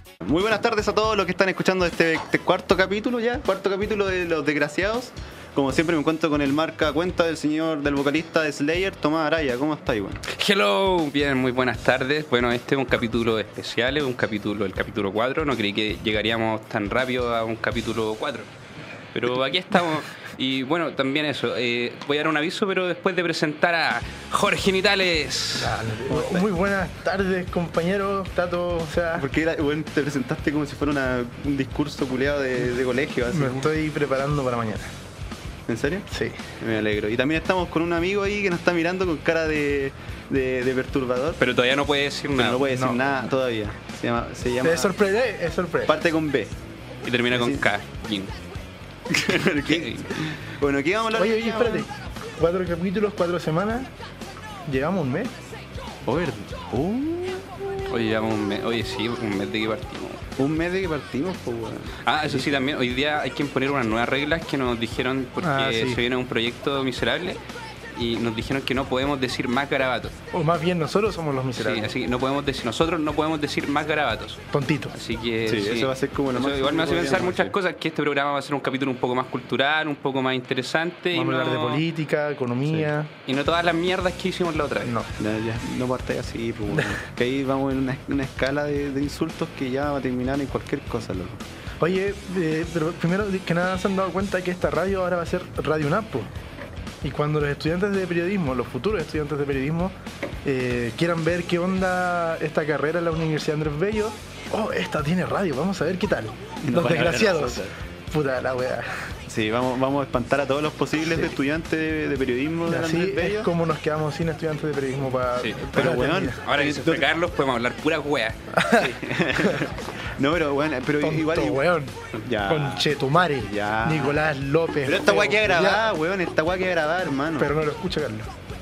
Muy buenas tardes a todos los que están escuchando este, este cuarto capítulo ya, cuarto capítulo de Los Desgraciados. Como siempre me encuentro con el marca cuenta del señor, del vocalista de Slayer, Tomás Araya. ¿Cómo está, Iván? Hello, bien, muy buenas tardes. Bueno, este es un capítulo especial, es un capítulo, el capítulo 4. No creí que llegaríamos tan rápido a un capítulo 4. Pero aquí estamos. Y bueno, también eso. eh, voy a dar un aviso, pero después de presentar a Jorge Nitales. Muy- Muy buenas tardes, compañeros. Tato, o sea, Ah, Porque era, bueno, te presentaste como si fuera una- un discurso culeado de, de colegio, así. me estoy preparando para mañana. ¿En serio? Sí. Me alegro. Y también estamos con un amigo ahí que nos está mirando con cara de, de- de perturbador, pero Pero todavía no puede decir nada. no puede decir no. nada todavía. Se llama, se llama Es sorpresa, eh, es sorpresa. parte con B. Y termina con Sí. K. Jin. ¿Qué? Bueno, ¿qué vamos a hablar? Oye, hoy oye, día? espérate. Cuatro capítulos, cuatro semanas. Llevamos un mes. Oh, verde. Oh, Oye, llevamos un mes. Oye, sí, un mes de que partimos. un mes de que partimos, pues, weón. Ah, eso sí, también hoy día hay que imponer unas nuevas reglas que nos dijeron porque Ah, sí. se viene un proyecto miserable y nos dijeron que no podemos decir más garabatos. O más bien nosotros somos los Sí, miserables. así que no podemos decir, nosotros no podemos decir más garabatos. Tontitos. Así que Sí, eso va a ser como lo Eso máximo igual me que hace podríamos pensar muchas hacer. cosas que este programa va a ser un capítulo un poco más cultural, un poco más interesante Vamos y, a hablar de no, política, economía. y no todas las mierdas que hicimos la otra vez. No. Ya, ya, no partáis así, pues, weón. Que ahí vamos en una, una escala de, de insultos que ya va a terminar en cualquier cosa, loco. Oye, eh, pero primero que nada se han dado cuenta que esta radio ahora va a ser Radio Napo. Y cuando los estudiantes de periodismo, los futuros estudiantes de periodismo, eh, quieran ver qué onda esta carrera en la Universidad Andrés Bello, oh, esta tiene radio, vamos a ver qué tal. Y nos los van a ver a desgraciados. nosotros. Puta la weá. Sí, vamos, vamos a espantar a todos los posibles Sí. de estudiantes de, de periodismo de Así Andrés es Bello. como nos quedamos sin estudiantes de periodismo para. Sí, pero weón, Ahora que se fue Carlos podemos hablar pura wea. No, pero bueno, pero Tonto, igual. weón. Ya. Conchetumare. Ya. Nicolás López. Pero esta weá queda Ya, grabada, weón, Ah, esta weá queda grabada, hermano. Pero no lo escucha Carlos.